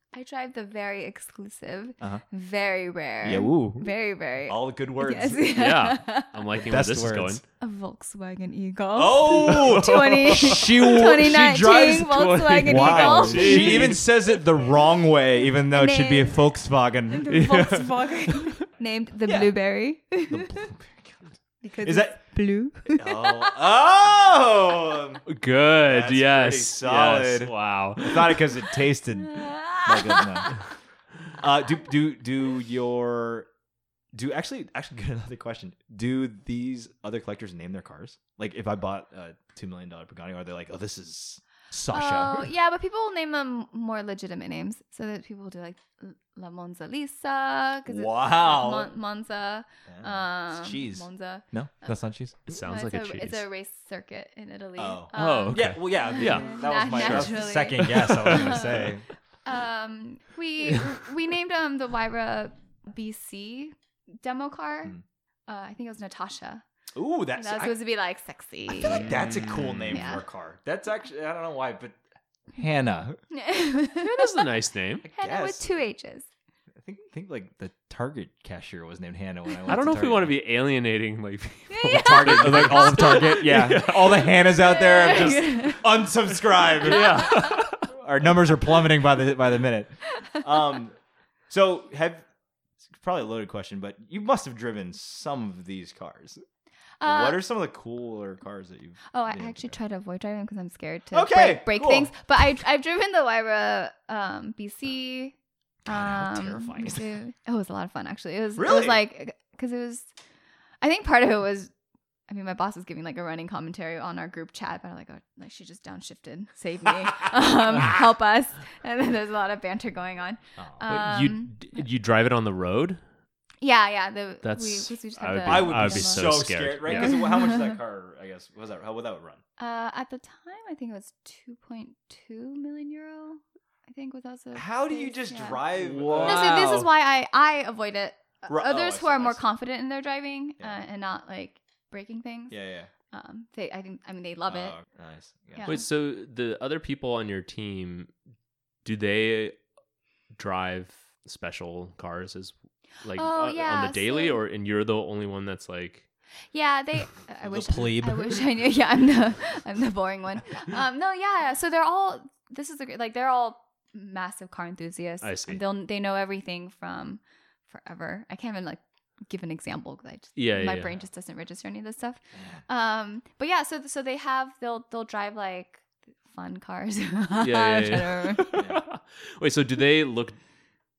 I drive the very exclusive, Uh-huh. very rare, Yeah, woo. very very. All the good words. Yes. Yeah. I'm liking where Best this words. is A Volkswagen Eagle. Oh, 20 she, she 2019 drives Volkswagen Wow. Eagle. Jeez. She even says it the wrong way, even though it should be a Named- Volkswagen. The Yeah. Volkswagen named the Yeah. Blueberry The blue- because Is it's that blue. oh, oh. going. Good. That's yes. pretty solid. Yes. Wow. I thought it because it tasted like a- no. Uh, do do do your do actually actually good another question. Do these other collectors name their cars? Like if I bought a two million dollar Pagani, are they like, oh, this is Sasha? Oh yeah, but people will name them more legitimate names, so that people do like L- La Monza Lisa because Wow. Mon- Monza, Yeah. um, It's cheese. Monza. No, that's not cheese. It sounds No, like it's a, cheese. It's a race circuit in Italy. Um, Oh. Oh, okay. Yeah, well, yeah, I mean, Yeah. That was my that was the Naturally. second guess. I was gonna say. Um, we we named um the Wyra BC demo car. Mm. Uh, I think it was Natasha. Ooh, That that's. was supposed to be like sexy. I, I feel like that's a cool name Yeah. for a car. That's actually I don't know why, but Hannah. That's a nice name. I Hannah guess. with two H's. I think I think like the Target cashier was named Hannah when I. Went I don't know if we want to Target. be alienating like Yeah. Target, like all of Target. Yeah. all the Hannahs out there. I'm just unsubscribe. Yeah. Our numbers are plummeting by the by the minute. Um, so have it's probably a loaded question, but you must have driven some of these cars. Uh, what are some of the cooler cars that you've? Oh, I been actually into? try to avoid driving because I'm scared to Okay, break, break cool. things. But I, I've driven the Wyra um, BC. God, how um, terrifying is to- it was a lot of fun, actually. It was, it Really? was like, because it was, I think part of it was, I mean, my boss was giving like a running commentary on our group chat, but I'm like, oh, like she just downshifted, save me, um, help us. And then there's a lot of banter going on. Oh. Wait, Um, you d- you drive it on the road? yeah, yeah. The, That's- we, 'cause we just I had would the be- I would I be be so so demo. scared, scared, right? yeah. Because how much did that car? I guess what was that? How would that run? Uh, at the time, I think it was 2.2 million euro. I think was also. How do you base, just yeah. drive? Wow. No, so this is why I I avoid it. Uh, Ru- oh, Others I who see, are I more see. confident in their driving Yeah. uh, and not like breaking things. Yeah, yeah. Um, they I think I mean they love it. Oh, nice. Yeah. Wait, so the other people on your team, do they drive special cars as like Oh, uh, on yeah, the daily, so- or and you're the only one that's like Yeah, they. I The wish. plebe. I wish I knew. Yeah, I'm the I'm the boring one. Um, no, yeah. So they're all. This is the great. Like they're all massive car enthusiasts. I see. And they'll they know everything from forever. I can't even like give an example because I just yeah, yeah, my yeah. brain just doesn't register any of this stuff. Um, but yeah, so so they have they'll they'll drive like fun cars. yeah, yeah, yeah. Wait, so do they look